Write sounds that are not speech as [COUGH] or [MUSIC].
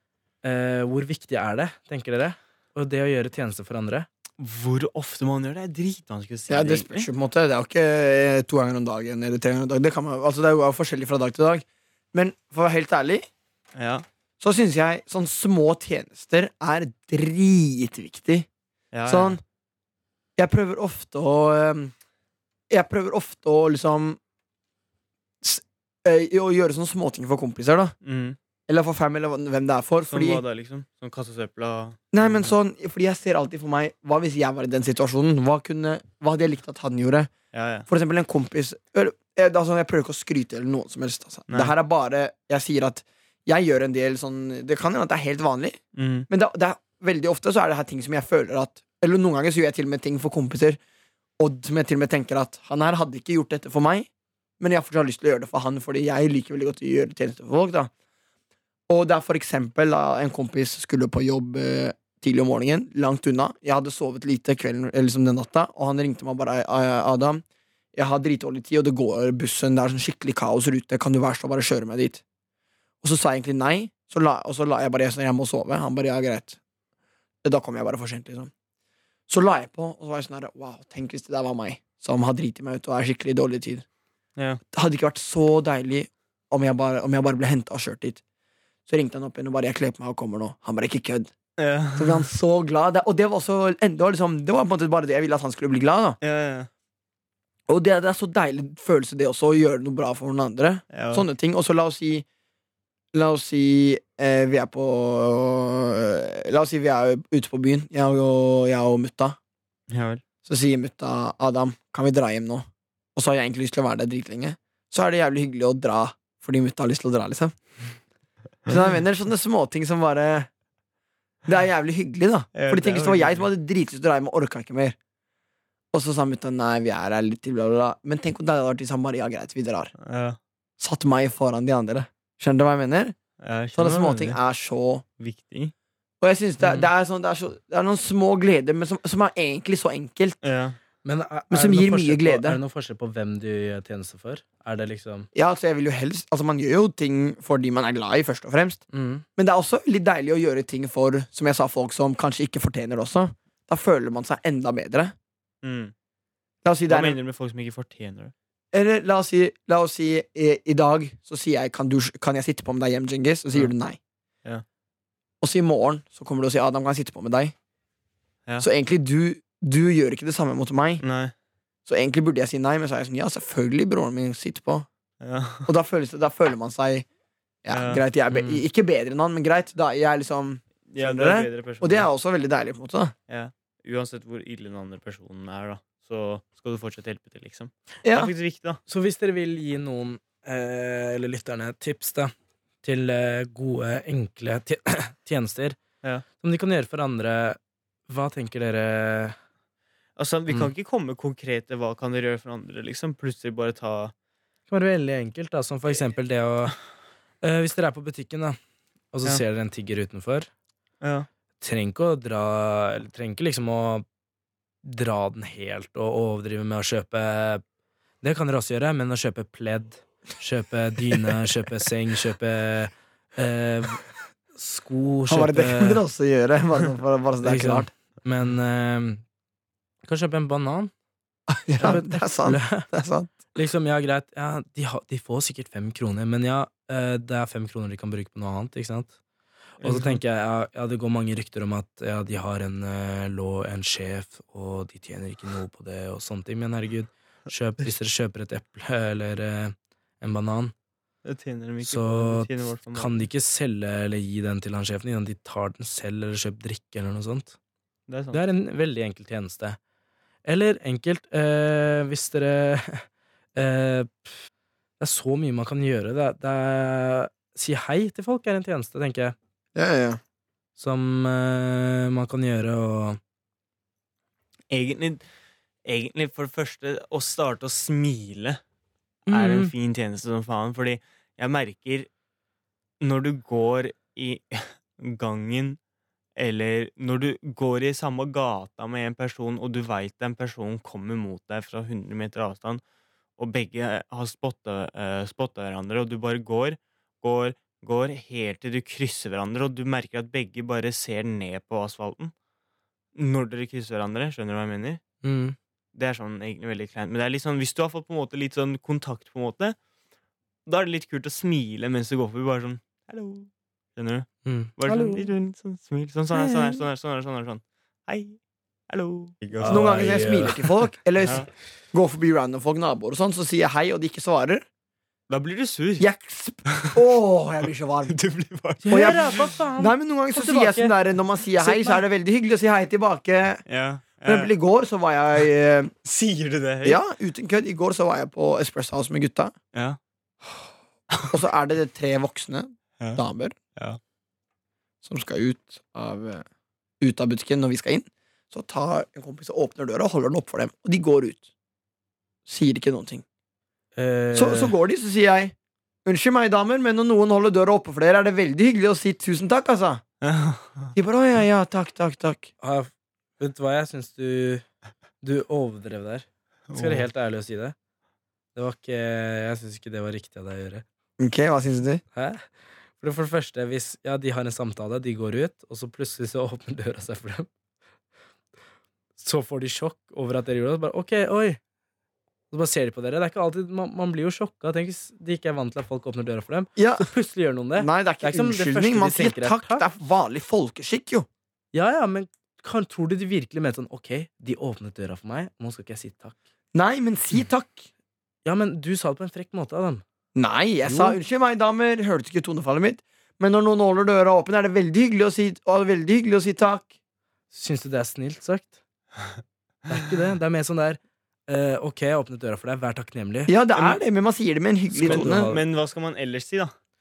eh, hvor viktig er det, tenker dere? Og det å gjøre tjenester for andre? Hvor ofte man gjør det, er dritvanskelig å si. Ja, det egentlig. spørs jo på en måte. Det er jo ikke eh, to ganger om dagen eller tre ganger om dagen. Det, kan man, altså, det er jo forskjellig fra dag til dag. Men for å være helt ærlig Ja, så syns jeg sånn små tjenester er dritviktig. ja, ja. Sånn Jeg prøver ofte å øhm, Jeg prøver ofte å liksom s- øh, Å gjøre sånne småting for kompiser, da. Mm. Eller for fam, eller hva- hvem det er for. Sånn Fordi, hva da, liksom? Sånn kaste søpla og nei, men sånn, fordi jeg ser alltid for meg Hva hvis jeg var i den situasjonen? Hva, kunne, hva hadde jeg likt at han gjorde? Ja, ja. For eksempel en kompis eller, eh, altså, Jeg prøver ikke å skryte eller noen som helst. Altså. Nei. Det her er bare Jeg sier at jeg gjør en del sånn Det kan hende at det er helt vanlig. Mm. Men det, det er, veldig ofte så er det her ting som jeg føler at Eller noen ganger så gjør jeg til og med ting for kompiser Og som jeg til og med tenker at Han her hadde ikke gjort dette for meg Men jeg har fortsatt lyst til å gjøre det for han Fordi jeg liker veldig godt å gjøre tjenester for folk da Og det er for eksempel da, En kompis skulle på jobb eh, tidlig om morgenen Langt unna Jeg hadde sovet lite kvelden, eller liksom den natta Og han ringte meg bare «Ai, Adam jeg har dritdårlig tid, og det går bussen Det er sånn skikkelig kaos rute, kan du være så bare kjøre meg dit og så sa jeg egentlig nei, så la, og så la jeg bare jeg, sa, jeg må sove. Han bare ja, greit. Da kom jeg bare for sent, liksom. Så la jeg på, og så var jeg sånn her wow, tenk hvis det der var meg, som har driti meg ut og er skikkelig i dårlig tid. Ja. Det hadde ikke vært så deilig om jeg bare, om jeg bare ble henta og kjørt dit. Så ringte han opp igjen og bare jeg kler på meg og kommer nå. Han bare ikke kødd. Ja. Så ble han så glad. Det- Og det var også enda liksom, det var på en måte bare det jeg ville at han skulle bli glad. da Ja, ja. Og det, det er så deilig følelse, det også, å gjøre noe bra for noen andre. ja. Sånne ting. Og så la oss si La oss si eh, vi er på eh, La oss si vi er ute på byen, jeg og, jeg og mutta. Ja vel. Så sier mutta 'Adam, kan vi dra hjem nå?' Og så har jeg egentlig lyst til å være der dritlenge. Så er det jævlig hyggelig å dra fordi mutta har lyst til å dra, [LAUGHS] liksom. Så jeg mener sånne småting som bare Det er jævlig hyggelig, da. Fordi Ja, det er tenk hvis det var sånn, veldig jeg som hadde dritlyst til å dra hjem og orka ikke mer. Og så sa mutta 'nei, vi er her litt til', bla, bla, bla. Men tenk om det hadde vært liksom bare 'ja, greit, vi drar' Ja. satt meg foran de andre. Skjønner du hva jeg mener? Jeg Sånne skjønner hva du småting mener. er så Viktig. Og jeg synes det, er- Mm. det, er sånn, det, er så, det er noen små gleder, men som, som er egentlig så enkelt. Ja. Men, er, Men er som det noe gir mye forskjell glede. På, er det noen forskjell på hvem du gjør tjeneste for? Er det liksom Ja, altså jeg vil jo helst Altså Man gjør jo ting for de man er glad i, først og fremst. Mm. Men det er også litt deilig å gjøre ting for Som jeg sa, folk som kanskje ikke fortjener det også. Da føler man seg enda bedre. Mm. La oss si, det Hva er, en- mener du med folk som ikke fortjener det? eller, la oss si, la oss si i, i dag så sier jeg kan, du, kan jeg sitte på med deg hjem, Djengis? Og så sier Ja. du nei. Ja. Og så i morgen så kommer du og sier Adam, kan jeg sitte på med deg? Ja. Så egentlig du, du gjør ikke det samme mot meg. Nei. Så egentlig burde jeg si nei, men så er jeg sånn, ja, selvfølgelig, broren min sitter på. Ja. Og da, føles det, da føler man seg ja, Ja. greit, jeg er be Mm. ikke bedre enn han, men greit. Da, er jeg er liksom, ja Skjønner det er du? bedre personer. og det er også veldig deilig, på en måte. Da. Uansett hvor ille den andre personen er, da, så skal du fortsatt hjelpe til, liksom. Det Ja. er faktisk viktig, da. Så hvis dere vil gi noen, eh, eller lytterne, tips da, til eh, gode, enkle tje- [COUGHS] tjenester Ja. som de kan gjøre for andre, hva tenker dere Altså, Vi Mm. kan ikke komme konkrete hva kan dere gjøre for andre. liksom Plutselig bare ta Det kan være veldig enkelt, da, som for eksempel det å eh, Hvis dere er på butikken, da, og så Ja. ser dere en tigger utenfor, Ja, trenger ikke å dra Eller trenger ikke liksom å dra den helt og overdrive med å kjøpe Det kan dere også gjøre, men å kjøpe pledd, kjøpe [LAUGHS] dyne, kjøpe seng, kjøpe eh, sko, Han bare, det kan dere kjøpe også gjøre. Bare, sånn bare, bare så det er Liksom. klart. Men eh, du kan kjøpe en banan. [LAUGHS] Ja, Kjøpe et det er sant. eple. Det er sant. Liksom, ja, greit. Ja, de, har- de får sikkert fem kroner, men ja, eh, det er fem kroner de kan bruke på noe annet, ikke sant? Og så tenker jeg, ja, ja, det går mange rykter om at ja, de har en eh, lå, en sjef, og de tjener ikke noe på det, og sånne ting, men herregud, kjøp, hvis dere kjøper et eple [LAUGHS] eller eh, en banan, Det tjener dem ikke så på, det tjener i hvert fall meg. kan de ikke selge eller gi den til han sjefen innan de tar den selv, eller kjøper drikke eller noe sånt. Det er sant. Det er en veldig enkel tjeneste. Eller enkelt, eh, hvis dere [LAUGHS] eh, pff, Det er så mye man kan gjøre. Det, er- det er, si hei til folk er en tjeneste, tenker jeg, Ja, ja, ja. som eh, man kan gjøre og Egentlig, egentlig, for det første, å starte å smile er en Mm. fin tjeneste som faen. Fordi jeg merker når du går i [LAUGHS] gangen, eller når du går i samme gata med en person, og du veit den personen kommer mot deg fra 100 meter avstand, og begge har spotta eh, spotta hverandre, og du bare går, går, går, helt til du krysser hverandre, og du merker at begge bare ser ned på asfalten. Når dere krysser hverandre, skjønner du hva jeg mener? Mm. Det er sånn egentlig veldig kleint. Men det er litt sånn, hvis du har fått på en måte litt sånn kontakt, på en måte, da er det litt kult å smile mens du går forbi. Bare sånn Hallo. Skjønner du? Mm. Bare Hallo. sånn, litt rundt, sånn smil. Sånn, sånn, her, sånn, her, sånn, her, sånn, her, sånn, her, sånn. Hei. Hallo. Så noen ganger når jeg Ai, smiler til [LAUGHS] folk, eller Ja. går forbi random folk, naboer og sånn, så sier jeg hei, og de ikke [LAUGHS] svarer. Da blir du sur. Jeg sp- Åh, jeg blir så varm. [LAUGHS] Du blir [LAUGHS] bare sånn. Og jeg- Gjør det, hva faen? Nei, men Noen ganger så Kom sier jeg tilbake. sånn der når man sier hei, så er det veldig hyggelig å si hei tilbake. Ja. For eksempel i går så var jeg eh, Sier du det høyt? Ja, uten kødd. I går så var jeg på Espresso House med gutta. Ja. [SIGHS] Og så er det det tre voksne Ja. damer Ja. som skal ut av, eh, ut av butikken når vi skal inn. Så tar en kompis og åpner døra og holder den opp for dem. Og de går ut. Sier ikke noen ting. Eh, Så, så går de, så sier jeg Unnskyld meg, damer, men når noen holder døra oppe for dere, er det veldig hyggelig å si tusen takk, altså. [LAUGHS] De bare, å ja, ja, takk, takk, takk. har jeg- Vet du hva, jeg syns du Du overdrev der. Skal være helt ærlig å si det. Det var ikke Jeg syns ikke det var riktig av deg å gjøre. Ok, hva syns du? Hæ? For det, for det første, hvis ja, de har en samtale, de går ut, og så plutselig så åpner døra seg for dem. Så får de sjokk over at dere gjorde det. og Bare, ok, oi Så bare ser de på dere. Det er ikke alltid, man, man blir jo sjokka. Tenk hvis de ikke er vant til at folk åpner døra for dem. Ja, Plutselig gjør noen det. [LAUGHS] Nei, det er Det ikke er ikke som det første unnskyldning. de Man sier tenker er takk. takk. Det er vanlig folkeskikk, jo. Ja, ja, men kan, tror du de virkelig mente sånn Ok, de åpnet døra for meg, nå skal ikke jeg si takk. Nei, men si takk. Ja, men du sa det på en frekk måte, Adam. Nei, jeg sa Jo. unnskyld meg, damer. Hørte du ikke tonefallet mitt? Men når noen holder døra åpen, er det veldig hyggelig å si, å, veldig hyggelig å si takk. Syns du det er snilt sagt? Det er ikke det. Det er mer sånn der eh, Ok, jeg åpnet døra for deg, vær takknemlig. Ja, det Men- er det, men man sier det med en hyggelig Skal du tone. ha- [LAUGHS] Men hva skal man ellers si, da?